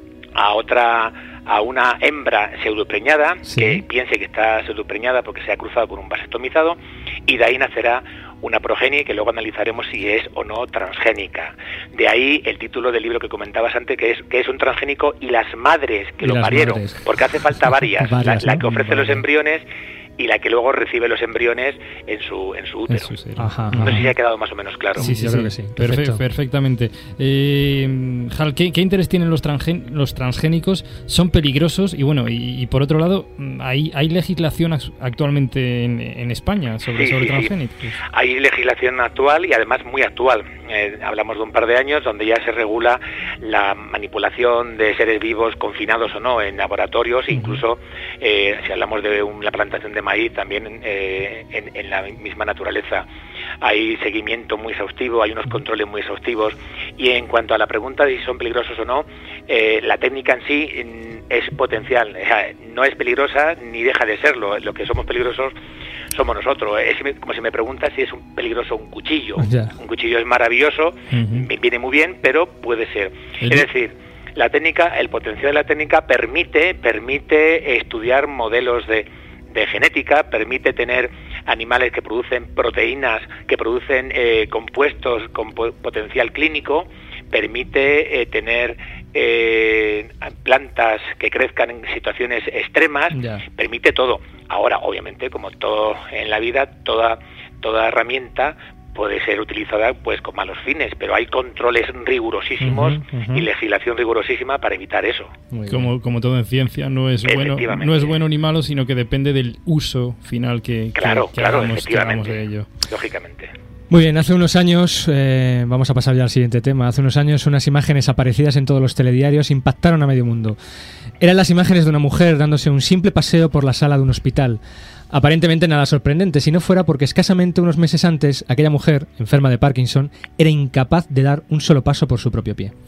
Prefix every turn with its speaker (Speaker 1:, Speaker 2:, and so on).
Speaker 1: a otra a una hembra pseudopreñada
Speaker 2: Sí.
Speaker 1: que piense que está pseudopreñada porque se ha cruzado con un vasectomizado y de ahí nacerá una progenie que luego analizaremos si es o no transgénica. De ahí el título del libro que comentabas antes que es que es un transgénico y las madres que
Speaker 2: Y
Speaker 1: lo parieron,
Speaker 2: madres.
Speaker 1: porque hace falta varias, la-
Speaker 2: Varias,
Speaker 1: la,
Speaker 2: ¿no?
Speaker 1: que ofrece los embriones y la que luego recibe los embriones en su en su útero.
Speaker 3: Eso sí.
Speaker 2: Ajá,
Speaker 1: No sé si ha quedado más o menos claro.
Speaker 3: Sí, sí,
Speaker 2: yo
Speaker 3: sí.
Speaker 2: creo que sí.
Speaker 3: Perfe-
Speaker 2: Perfecto.
Speaker 3: perfectamente. Eh, Hal, ¿qué, qué interés tienen los, transgen- los transgénicos? Son peligrosos y bueno, y, y por otro lado, ¿hay, hay legislación act- actualmente en, en España sobre,
Speaker 1: Sí,
Speaker 3: sobre
Speaker 1: sí, sí.
Speaker 3: transgénicos?
Speaker 1: Hay legislación actual y además muy actual. Eh, hablamos de un par de años donde ya se regula la manipulación de seres vivos confinados o no en laboratorios, incluso eh, si hablamos de la plantación de maíz también eh, en, en la misma naturaleza. Hay seguimiento muy exhaustivo, hay unos controles muy exhaustivos y en cuanto a la pregunta de si son peligrosos o no, la técnica en sí es potencial, O sea, no es peligrosa ni deja de serlo. Lo que somos peligrosos somos nosotros. Es como si me preguntas si es un peligroso un cuchillo. Un cuchillo es maravilloso, viene muy bien, pero puede ser.
Speaker 3: El-
Speaker 1: Es decir, la técnica, el potencial de la técnica permite, permite estudiar modelos de, de genética, permite tener animales que producen proteínas, que producen eh, compuestos con po- potencial clínico, permite eh, tener eh, plantas que crezcan en situaciones extremas,
Speaker 2: Ya.
Speaker 1: permite todo. Ahora, obviamente, como todo en la vida, toda, toda herramienta puede ser utilizada pues con malos fines, pero hay controles rigurosísimos y legislación rigurosísima para evitar eso.
Speaker 3: Como, como todo en ciencia, no es bueno no es bueno ni malo, sino que depende del uso final que,
Speaker 1: Claro,
Speaker 3: que
Speaker 1: claro,
Speaker 3: hagamos, que hagamos
Speaker 1: efectivamente.
Speaker 3: de ello.
Speaker 1: Lógicamente.
Speaker 2: Muy bien, hace unos años, eh, vamos a pasar ya al siguiente tema, hace unos años unas imágenes aparecidas en todos los telediarios impactaron a medio mundo. Eran las imágenes de una mujer dándose un simple paseo por la sala de un hospital. Aparentemente nada sorprendente, si no fuera porque escasamente unos meses antes aquella mujer, enferma de Parkinson, era incapaz de dar un solo paso por su propio pie.